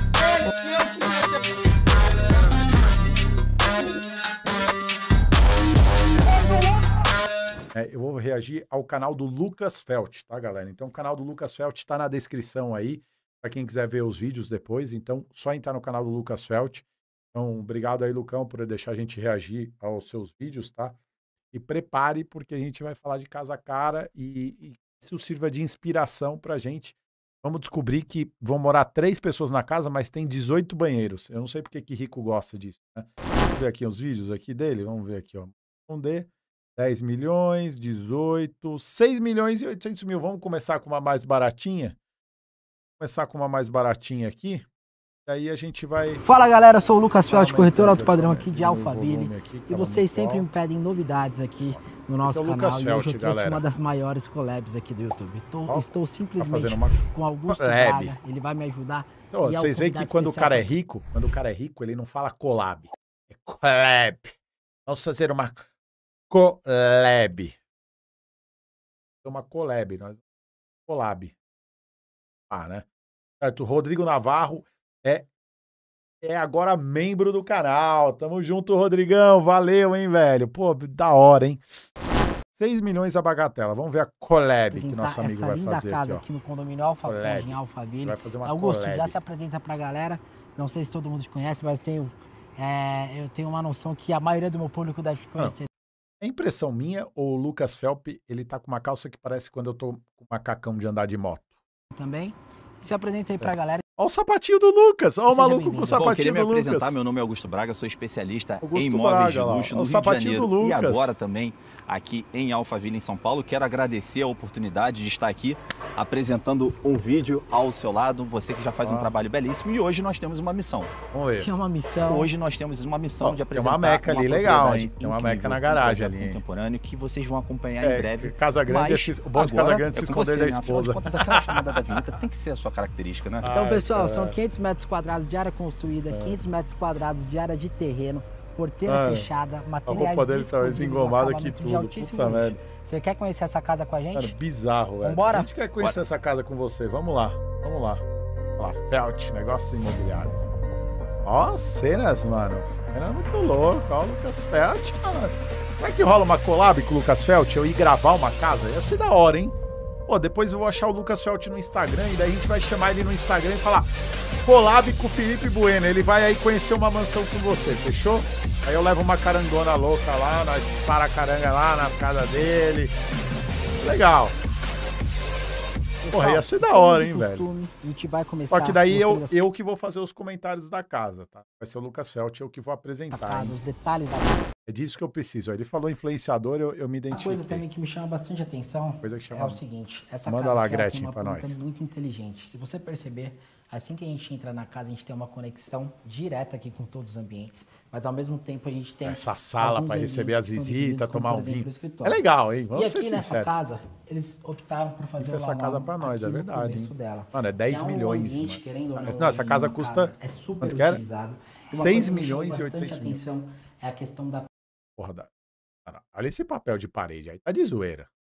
É, eu vou reagir ao canal do Lucas Felt, tá, galera? Então, o canal do Lucas Felt está na descrição aí, para quem quiser ver os vídeos depois. Então, só entrar no canal do Lucas Felt. Então, obrigado aí, Lucão, por deixar a gente reagir aos seus vídeos, tá? E prepare, porque a gente vai falar de casa cara e, e isso sirva de inspiração pra gente. Vamos descobrir que vão morar três pessoas na casa, mas tem 18 banheiros. Eu não sei porque que rico gosta disso, né? Vamos ver aqui os vídeos aqui dele. Vamos ver aqui, ó. Responder. 10 milhões, 18, 6 milhões e 800 mil. Vamos começar com uma mais baratinha? Começar com uma mais baratinha aqui. E aí a gente vai. Fala galera, sou o Lucas Felt, aí, corretor alto padrão aqui de Alphaville. aqui, E vocês sempre me pedem novidades aqui no nosso Então, canal. Lucas e hoje eu trouxe galera. uma das maiores collabs aqui do YouTube. Tô- Ó, estou Tá simplesmente fazendo uma. com Augusto. Braga, ele vai me ajudar. Então, vocês veem que quando o cara é rico, quando o cara é rico, ele não fala collab. É collab. Vamos fazer uma collab. Uma collab. Nós... Collab. Ah, né? Certo. Rodrigo Navarro é, é agora membro do canal. Tamo junto, Rodrigão. Valeu, hein, velho? Pô, da hora, hein? 6 milhões a bagatela. Vamos ver a collab que nosso amigo essa vai linda fazer casa aqui, aqui, no condomínio Alfa Collab. Em. Alphaville. Vai fazer uma Augusto, collab. já se apresenta pra galera. Não sei se todo mundo te conhece, mas tenho, é, eu tenho uma noção que a maioria do meu público deve te conhecer. É impressão minha ou o Lucas Felp, ele tá com uma calça que parece quando eu tô com macacão de andar de moto? também. Se apresenta aí pra É. galera. Olha o sapatinho do Lucas, olha o maluco com o Bom, Bom, sapatinho queria me do Lucas. apresentar, meu nome é Augusto Braga, sou especialista Augusto em imóveis Braga, de lá, luxo ó, no o Rio de sapatinho Janeiro. do e agora também aqui em Alphaville, em São Paulo. Quero agradecer a oportunidade de estar aqui apresentando um vídeo ao seu lado, você que já faz um Ah. trabalho belíssimo e hoje nós temos uma missão. Vamos ver. Que é uma missão. Hoje nós temos uma missão Ó, de apresentar uma meca ali legal, hein? Tem uma meca na um garagem projeto ali, contemporâneo que vocês vão acompanhar É, em breve. Casa Grande, Mas é se- o bom de Casa Grande é se é esconder você, da né? Afinal de esposa. contas, aquela chamada da vinheta tem que ser a sua característica, né? Então, Ai, pessoal, são cara. 500 metros quadrados de área construída, 500 metros quadrados de área de terreno, porteira Ah, fechada, A materiais roupa dele tá engomada acabamento de tudo. altíssimo Puta merda. Você quer conhecer essa casa com a gente? Cara, bizarro, velho. Vambora? A gente quer conhecer essa casa com você. Vamos lá, vamos lá. Olha lá, Felt, negócios imobiliários. Ó, cenas, mano. Cena muito louco. Ó, o Lucas Felt, mano. Como é que rola uma collab com o Lucas Felt? Eu ir gravar uma casa? Ia ser da hora, hein? Pô, depois eu vou achar o Lucas Felt no Instagram e daí a gente vai chamar ele no Instagram e falar collab com o Felipe Bueno. Ele vai aí conhecer uma mansão com você, fechou? Aí eu levo uma carangona louca lá, nós para a caranga lá na casa dele. Legal. Porra, ia ser da hora, hein, velho? costume, A gente vai começar Só que daí eu, eu que vou fazer os comentários da casa, tá? Vai ser o Lucas Felt, eu que vou apresentar. casa, hein? os detalhes da. É disso que eu preciso. Ele falou influenciador, eu, eu me Uma identifiquei. coisa também que me chama bastante atenção Coisa que chama- é o seguinte, essa Manda casa lá, Gretchen, tem uma nós. muito inteligente. Se você perceber, assim que a gente entra na casa, a gente tem uma conexão direta aqui com todos os ambientes, mas ao mesmo tempo a gente tem Essa sala pra receber as visitas, tomar um vinho. É legal, hein? Vamos e aqui nessa casa, eles optaram por fazer essa casa alarme pra nós, é verdade, começo hein? dela. Mano, é 10 Que um milhões, ambiente, querendo Não, não, essa casa custa- é super utilizado. E uma 6 coisa que me milhões e bastante 800 mil. atenção é a questão da Porra, da... Olha esse papel de parede aí. Tá de zoeira.